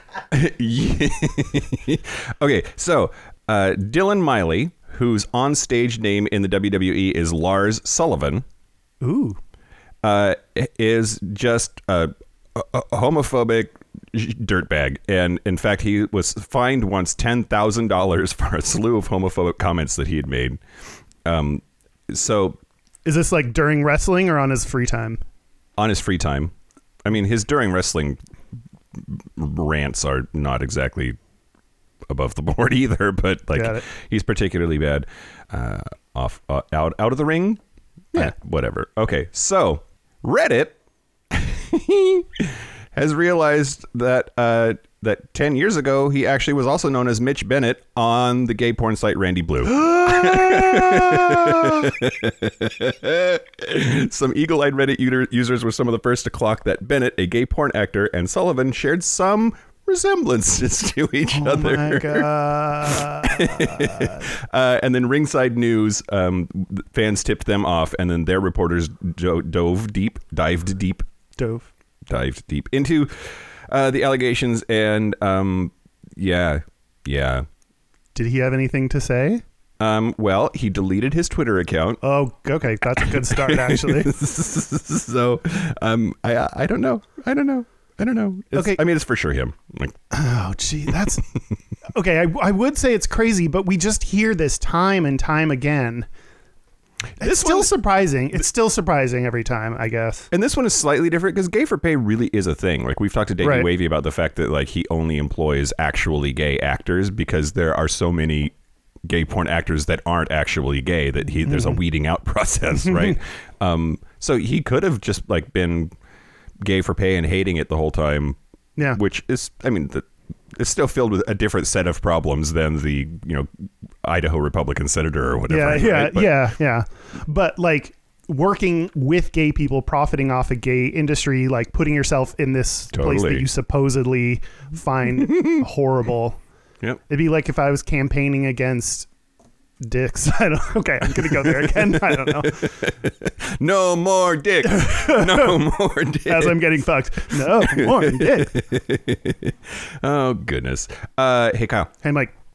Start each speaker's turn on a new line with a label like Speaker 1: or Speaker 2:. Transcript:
Speaker 1: okay, so uh, Dylan Miley, whose on stage name in the WWE is Lars Sullivan,
Speaker 2: Ooh.
Speaker 1: uh, is just a, a a homophobic dirtbag. And in fact, he was fined once $10,000 for a slew of homophobic comments that he had made. Um, so
Speaker 2: Is this like during wrestling or on his free time?
Speaker 1: on his free time. I mean, his during wrestling rants are not exactly above the board either, but
Speaker 2: Got
Speaker 1: like
Speaker 2: it.
Speaker 1: he's particularly bad uh, off uh, out out of the ring. Uh,
Speaker 2: Yeah.
Speaker 1: whatever. Okay, so Reddit has realized that uh, that ten years ago he actually was also known as Mitch Bennett on the gay porn site Randy Blue. some eagle-eyed Reddit uter- users were some of the first to clock that Bennett, a gay porn actor, and Sullivan shared some resemblances to each other.
Speaker 2: Oh, My God.
Speaker 1: Uh, and then Ringside News um, th- fans tipped them off, and then their reporters do- dove deep, dived deep,
Speaker 2: Dove.
Speaker 1: dived deep into uh, the allegations, and um, yeah, yeah.
Speaker 2: Did he have anything to say?
Speaker 1: Um, well, he deleted his Twitter account,
Speaker 2: Oh, okay. That's a good start, actually.
Speaker 1: so um, I I don't know, I don't know, I don't know. It's-
Speaker 2: Okay.
Speaker 1: I mean it's for sure him. Like,
Speaker 2: Oh, gee, that's okay. I, I would say it's crazy, but we just hear this time and time again. it's still
Speaker 1: one-
Speaker 2: surprising. It's still surprising every time, I guess.
Speaker 1: And this one is slightly different because gay for pay really is a thing. Like we've talked to Davey
Speaker 2: Right.
Speaker 1: Wavy about the fact that like he only employs actually gay actors because there are so many gay porn actors that aren't actually gay that he there's a
Speaker 2: Mm-hmm.
Speaker 1: weeding out process, right? um, so he could have just like been gay for pay and hating it the whole time,
Speaker 2: Yeah.
Speaker 1: which is I mean the, it's still filled with a different set of problems than the you know Idaho Republican senator or whatever.
Speaker 2: Yeah, yeah,
Speaker 1: right? But-
Speaker 2: yeah, yeah. But like working with gay people, profiting off a gay industry, like putting yourself in this place
Speaker 1: Totally.
Speaker 2: that you supposedly find horrible.
Speaker 1: Yep.
Speaker 2: It'd be like if I was campaigning against dicks. I don't. Okay, I'm gonna go there again. I don't know.
Speaker 1: No more dick. No more dick.
Speaker 2: As I'm getting fucked. No, more dick.
Speaker 1: oh goodness. Uh, hey Kyle,
Speaker 2: Hey, Mike.